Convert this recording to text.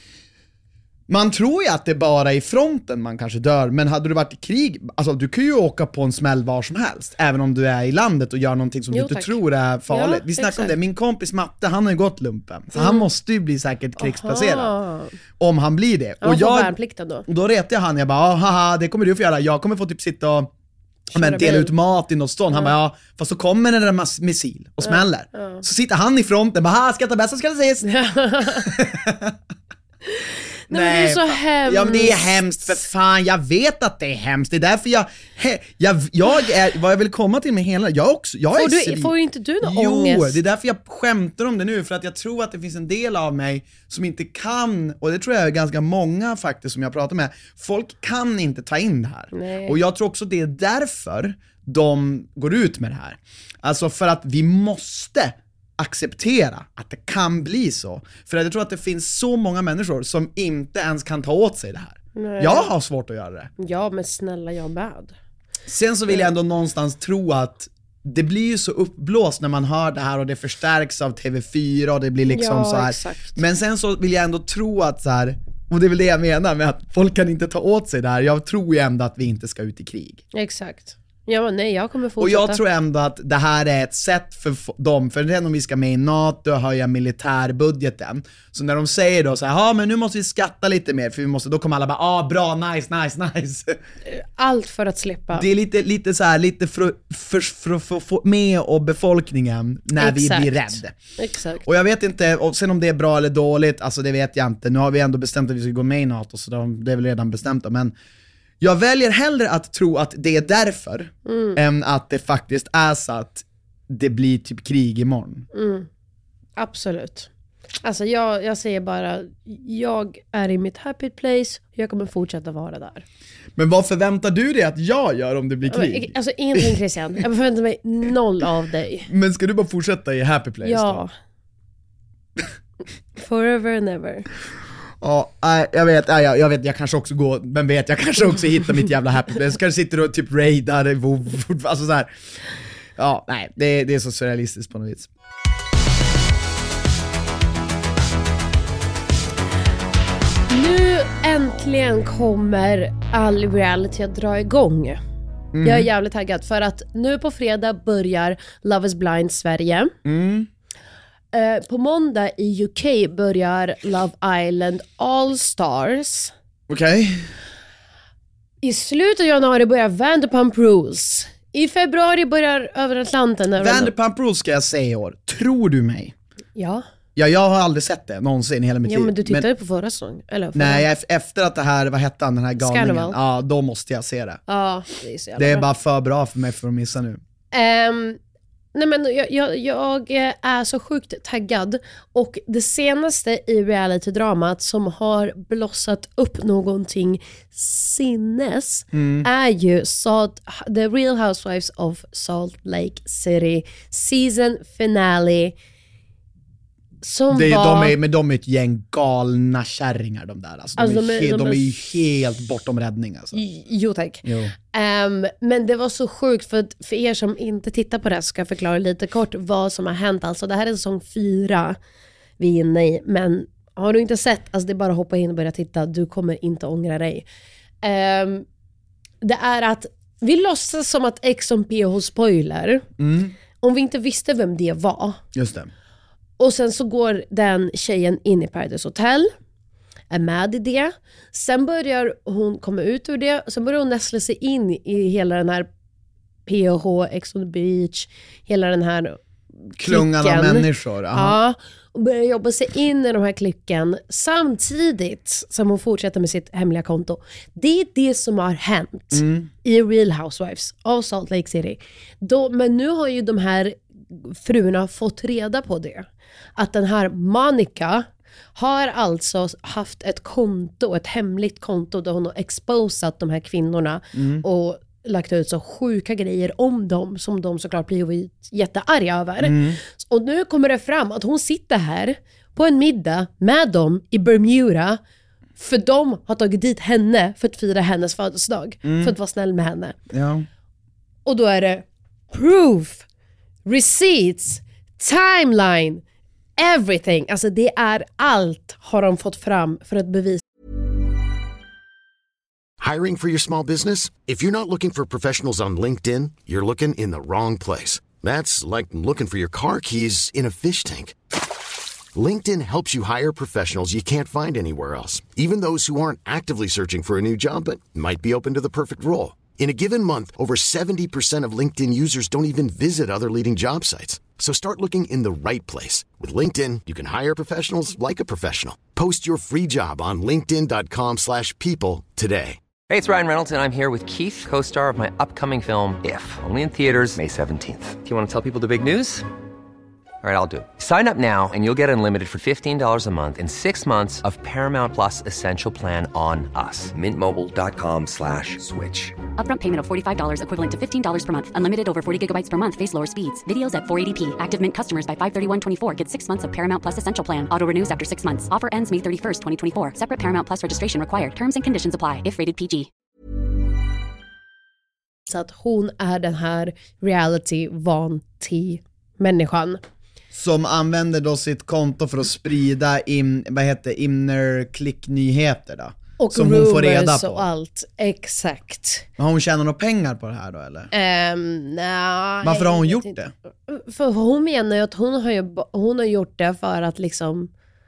Man tror ju att det bara är i fronten man kanske dör, men hade du varit i krig, alltså du kan ju åka på en smäll var som helst, även om du är i landet och gör någonting som du Jo, inte tack. tror är farligt. Ja, Vi snackade om exakt. det, min kompis Matte, han har ju gått lumpen. Så Mm. han måste ju bli säkert krigsplacerad. Om han blir det. Ja, och och jag, värnplikten då. och då retade jag han, jag bara "Ah, haha det kommer du få göra, jag kommer få typ sitta och ja, men, Köra dela bil. ut mat i något stånd. Han bara ja, fast så kommer den där mass- missil och smäller. Så sitter han i fronten, bara "Ah, skratta bäst så skratta sist. Nej, Nej, men det är så hemskt. Ja men det är hemskt för fan, jag vet att det är hemskt. Det är därför jag, he, jag, jag är, vad jag vill komma till med hela, jag också, jag är Får, du, civil. får ju inte du någon Jo, ångest? det är därför jag skämtar om det nu, för att jag tror att det finns en del av mig som inte kan, och det tror jag är ganska många faktiskt som jag pratar med, folk kan inte ta in det här. Nej. Och jag tror också det är därför de går ut med det här. Alltså för att vi måste acceptera att det kan bli så. För att jag tror att det finns så många människor som inte ens kan ta åt sig det här. Jag har svårt att göra det. Ja, men snälla jag med. Sen så vill Mm. jag ändå någonstans tro att det blir ju så uppblåst när man hör det här och det förstärks av TV4 och det blir liksom Ja, så här. exakt. Men sen så vill jag ändå tro att så här, och det är väl det jag menar med att folk kan inte ta åt sig det här. Jag tror ju ändå att vi inte ska ut i krig. Exakt. Ja, men nej, jag kommer Och fortsätta. jag tror ändå att det här är ett sätt för f- dem, för redan om vi ska med i NATO och höja militärbudgeten, så när de säger då så här, ja men nu måste vi skatta lite mer för vi måste, då kommer alla bara, ah bra, nice, nice, nice. Allt för att slippa. Det är lite, lite så här, lite för, för, för, för, få med och befolkningen när vi blir Exakt. rädd. Exakt. Och jag vet inte, och sen om det är bra eller dåligt, alltså det vet jag inte. Nu har vi ändå bestämt att vi ska gå med i NATO, så de- det är väl redan bestämt då. Men jag väljer hellre att tro att det är därför, Mm. än att det faktiskt är så att det blir typ krig imorgon. Mm. Absolut. Alltså jag, jag säger bara, jag är i mitt happy place, jag kommer fortsätta vara där. Men vad förväntar du dig att jag gör om det blir krig? Alltså ingenting Christian, jag förväntar mig noll av dig. Men ska du bara fortsätta i happy place då? Ja. Forever and ever. Ja, nej, jag vet, nej, jag, jag vet, jag kanske också går, vem vet, jag kanske också hittar mitt jävla happy place, kanske sitter och typ raidar, i WoW, alltså så här. Ja, nej, det, det är så surrealistiskt på något vis. Nu äntligen kommer all reality att dra igång. Jag Mm. är jävligt taggad för att nu på fredag börjar Love is blind Sverige. Mm. Eh, på måndag i UK börjar Love Island All Stars. Okej? I slutet av januari börjar Vanderpump Rules. I februari börjar Över Atlanten. Över- Vanderpump Rules ska jag säga i år, tror du mig? ja. Ja, jag har aldrig sett det någonsin i hela mitt ja, liv. men du tittade ju på förra säsongen. Eller förra. Nej, ef- efter att det här, vad hette han, den här galningen, Scandal. ja då måste jag se det. Ja, det är så jävla Det är bra. bara för bra för mig för att missa nu. Ehm, nej men jag, jag, jag är så sjukt taggad. Och det senaste i realitydramat som har blossat upp någonting sinnes Mm. är ju Salt, The Real Housewives of Salt Lake City season finale. Som Det är, var... de är, men de är ett gäng galna kärringar de där. Alltså, de, Alltså, är, de är- he- de, de är är- ju helt bortom räddning alltså. Jo tack. Ehm, men det var så sjukt, för, att- för er som inte tittar på det här ska jag förklara lite kort vad som har hänt. Alltså det här är säsong fyra vi är inne i, men har du inte sett, alltså det är bara att hoppa in och börja titta, du kommer inte ångra dig. Ehm, det är att Vi låtsas som att X on PH spoiler, om vi inte visste vem det var. Just det. Och sen så går den tjejen in i Paradise Hotel, är med i det. Sen börjar hon komma ut ur det, sen börjar hon nästla sig in i hela den här PH, Ex on the beach, hela den här Klungan av klicken. människor. Aha. Ja, och börjar jobba sig in i de här klicken samtidigt som hon fortsätter med sitt hemliga konto. Det är det som har hänt i Real Housewives av Salt Lake City. Då, men nu har ju de här fruarna fått reda på det. Att den här Monica har alltså haft ett konto, ett hemligt konto där hon har exposat de här kvinnorna och lagt ut så sjuka grejer om dem som de såklart blir jättearga över. Och nu kommer det fram att hon sitter här på en middag med dem i Bermuda för de har tagit dit henne för att fira hennes födelsedag, Mm. för att vara snäll med henne. Ja. Och då är det proof, receipts, timeline, everything. Alltså det är allt har de fått fram för att bevisa Hiring for your small business? If you're not looking for professionals on LinkedIn, you're looking in the wrong place. That's like looking for your car keys in a fish tank. LinkedIn helps you hire professionals you can't find anywhere else, even those who aren't actively searching for a new job but might be open to the perfect role. In a given month, over 70% of LinkedIn users don't even visit other leading job sites. So start looking in the right place. With LinkedIn, you can hire professionals like a professional. Post your free job on linkedin.com/people slash people today. Hey, it's Ryan Reynolds, and I'm here with Keith, co star of my upcoming film, If, only in theaters, May 17th. Do you want to tell people the big news? All right, I'll do it. Sign up now and you'll get unlimited for $15 a month in six months of Paramount Plus Essential Plan on us. Mintmobile.com slash switch. Upfront payment of $45 equivalent to $15 per month. Unlimited over 40 gigabytes per month. Face lower speeds. Videos at 480p. Active Mint customers by 531.24 get six months of Paramount Plus Essential Plan. Auto renews after six months. Offer ends May 31st, 2024. Separate Paramount Plus registration required. Terms and conditions apply if rated PG. att hon är den här reality vanti människan. Som använder då sitt konto för att sprida in, vad heter inner klicknyheter då? Och som rumors hon får reda på. och allt. Exakt. Har hon tjänat några pengar på det här då eller? Um, nej, Varför har hon jag gjort vet det? inte. För hon menar ju att hon har, ju, hon har gjort det för att liksom